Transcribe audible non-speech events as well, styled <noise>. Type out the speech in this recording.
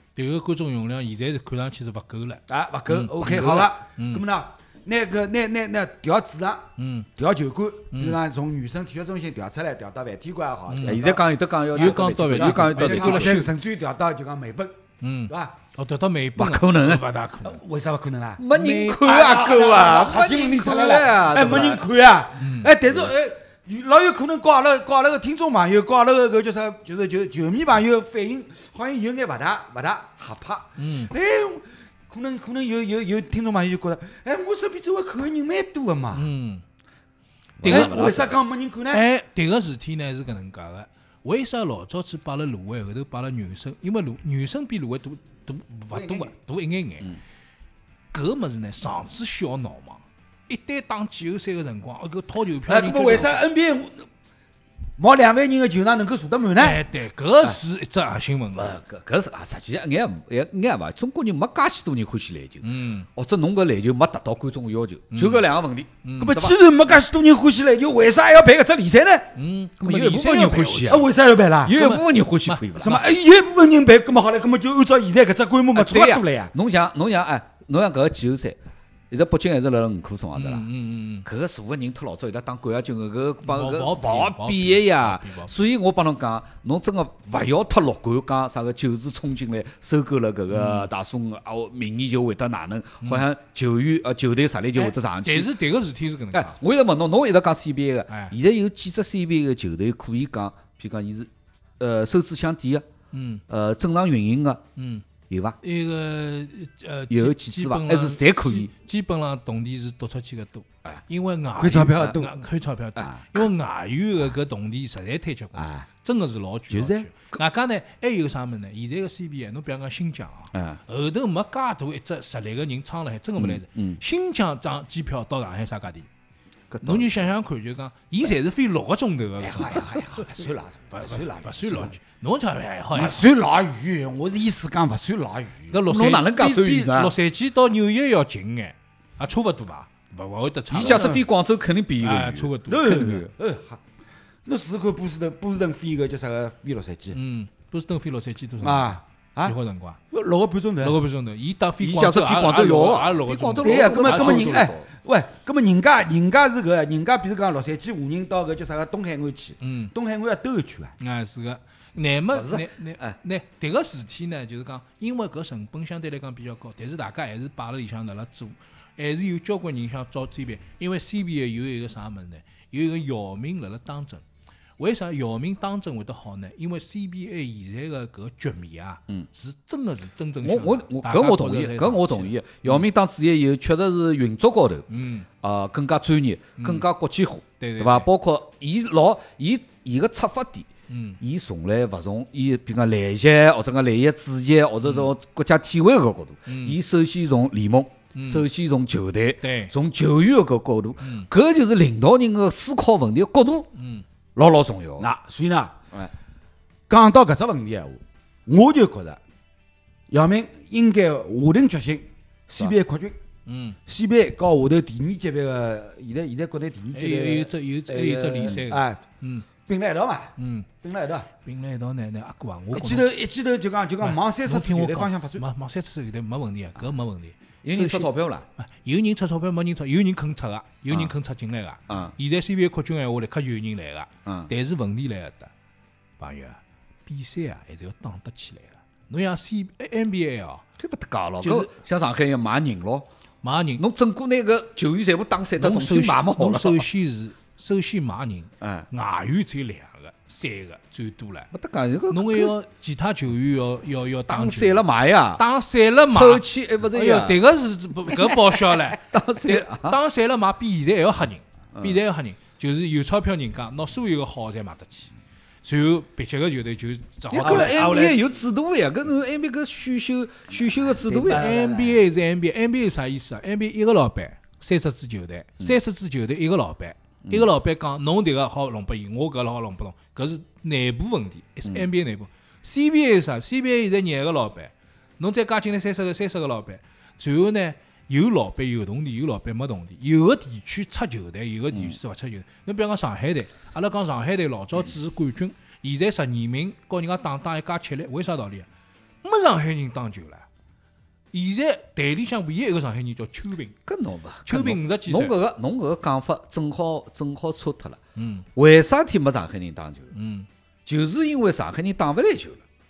迭个观众容量现在是看上去是勿够了。啊，勿够嗯，OK，够好了了，咁么呢？拿个拿拿拿调主场，嗯，嗯调球馆，比如讲从女生体育中心调出来，调到万体馆也好，调现到哎在讲有的讲要有讲到有有哎讲有到到这这个个了而且甚至于调到就讲美本，嗯对，伐？哦，得到美不不可能啊勿大可能。为啥勿可能啊？没人看啊，哥啊，没人出看来了，啊，哎，对不没啦人看啊，嗯哎，但是哎。有老有可能跟阿拉跟阿拉个听众朋友，跟阿拉个搿叫啥，就是球球迷朋友反应好像有眼勿大勿大合拍。嗯，哎，可能可能有有有听众朋友就觉得，哎，我身边周围看个人蛮多个嘛，嗯，迭哎，个为啥讲没人看呢？哎，迭个事体呢是搿能介个。为啥老早子摆辣芦苇，后头摆辣女生？因为芦女生比芦苇大大勿多个，啊大一眼嗯眼。搿个物事呢，上至小闹忙，一旦打季后赛个辰光，搿个掏球票哎，人那就么为啥 NBA 毛两万人个球场能够坐得满呢？哎，对，搿是一只核心问题。搿搿是啊，实际一眼也一眼伐，中国人没介许多人欢喜篮球，嗯，或者侬搿篮球没达到观众个要求，就搿两个问题。搿嗯么既然没介许多人欢喜篮球，为啥还要办搿只联赛呢？嗯，搿搿么有一部分人欢喜啊，为啥要办啦？有一部分人欢喜可以勿啦什？么？哎，有一部分人办，搿么好了，搿么就按照现在搿只规模嘛，啊差对勿呀多了呀。侬像侬像哎，侬像搿个季后赛，现在北京还是辣辣五棵松上头啦。嗯嗯搿个坐个人特老早伊拉打冠亚军个，搿帮勿搿勿好比勿好好比比呀勿好比勿好。比所以我帮侬讲，侬真个勿要太乐观，讲啥个球市冲进来收购了搿嗯个大松啊，我明年就会得哪能？好像球员呃球队实力就嗯，会得上去。但是迭个事体是搿能哎介，，我一直问侬，侬一直讲 CBA 个哎，现在有几只 CBA 个球队可以讲，譬如讲伊是呃收支相抵个，嗯呃正常运营个，嗯，有伐？一个呃，有基几基支伐本还上是侪可以基基本上同地是独出去个多，因为外亏钞票援多外亏钞票多啊，因为外援个搿同地实在太结棍了，啊，真个是老贵。就是老贵外加呢，还有啥物事呢？现在个 CBA，侬比方讲新疆啊，嗯后头没介大一只实力个人撑辣海，真个勿来事。嗯，新疆张机票到上海啥价钿？搿侬就想想看，就讲伊侪是飞六个钟头个，哎呀哎呀，勿算啦，勿勿算算老啦，勿算老贵，侬讲还好勿呀。算老远。我是意思讲，勿算老远。搿洛侬杉哪能介比算比远呢洛杉矶到纽约要近眼，啊，差勿多伐？勿勿会得差伊勿假多。使飞广州，肯定比伊个啊，远差。勿那多。呃，呃哈侬试试看波士顿，波士顿飞一个叫啥个飞洛杉矶嗯，波士顿飞洛杉矶多少？啊几啊，号辰光？六个半钟六头。个半钟头，伊搭飞伊广假州使也飞也广州六个要也六个飞钟广头州。对呀，搿么啊搿么差不人多哎，喂，搿么人家人家是搿个，人家比如讲洛杉矶华人到搿叫啥个东海岸去，嗯，东海岸要兜一圈啊。啊是个。乃么勿是乃乃哎乃迭个事体呢，就是讲，因为搿成本相对来讲比较高，但是大家还是摆辣里向辣辣做，还是有交关人想找 CBA，因为 CBA 有一个啥物事呢？有一个姚明辣辣当政。为啥姚明当政会得好呢？因为 CBA 现在个搿局面啊，嗯，是真个是真正我向我上我，大搿家我觉同着意侪，搿我上同去意。姚明当主席以后，确实是运作高头嗯，啊更加专业，更加国际化，对对对伐？对包括伊老伊伊个出发点，嗯，伊从来勿从伊比如讲篮协或者讲篮协主席或者嗯从国家体委搿角度，伊首先从联盟，首先从球队，嗯对从球员搿角度嗯，搿就是领导人个思考问题个角度，嗯，老老重要。那所以呢哎，讲到搿只问题闲话，我就觉着姚明应该下定决心，CBA 扩军嗯， ，CBA 搞下头第二级别个，现在现在国内第二还级有还有别只有只个还有只联赛呃个，哎，嗯并辣一道嘛，嗯，并辣一道，并辣一道呢，那阿哥啊，我哎觉一记着头一记头就讲就啊讲往三十侬听啊球我队讲，方向发展，往往三十岁后头没问题啊，搿没问题。有人出钞票啦，啊，有人出钞票，没人出，有人肯出个，有人肯出进来个。啊现在 CBA 扩军闲话，立刻就有人来个。嗯但是问题来了的，朋友啊，比赛啊还是要打得起来个。侬像 C NBA 哦，搿勿得讲咯，就搿是像上海要买人咯。买人，侬整个那个球员全部打散脱，侬重首新先买没好侬了。首先是首先买人，哎，外援只有两个、三个最多了。没得讲，这个侬还要其他球员要要要打打散散了，买啊呀，打散了嘛？抽签还不啊哎是呦呀，？啊迭个是不搿报销 <laughs> 唻。打散对了，打散了买比现在还要吓人，嗯比现在还要吓人，就是有钞票人家拿所有个好侪买得起，然后别级个球队就只哎好打搿个挨下 NBA 来。有制度呀，搿侬 NBA 搿选秀选秀个制度呀。哎 NBA 是 NBA，NBA 啥意思啊？NBA 一个老板，三十支球队，三十支球队一个老板，一个老板讲侬迭个好弄拨伊，我搿个好弄拨侬，搿是内部问题，是 NBA 内部。CBA 是啥？CBA 现在廿个老板，侬再加进来三十个三十个老板，随后呢，有老板有同地，有老板没同地，有个地区出球队，有个地区是勿出球队。侬比方讲上海队，阿拉讲上海队老早子是冠军，现在十二名和人家打打一家吃力，为啥道理啊？没上海人打球了。现在队里向唯一一个上海人叫邱平，搿侬勿，邱平五十几侬岁搿，个侬搿个讲法正好正好错脱了。嗯为啥体没上海人打球？嗯，就是因为上海人打勿来球了。哎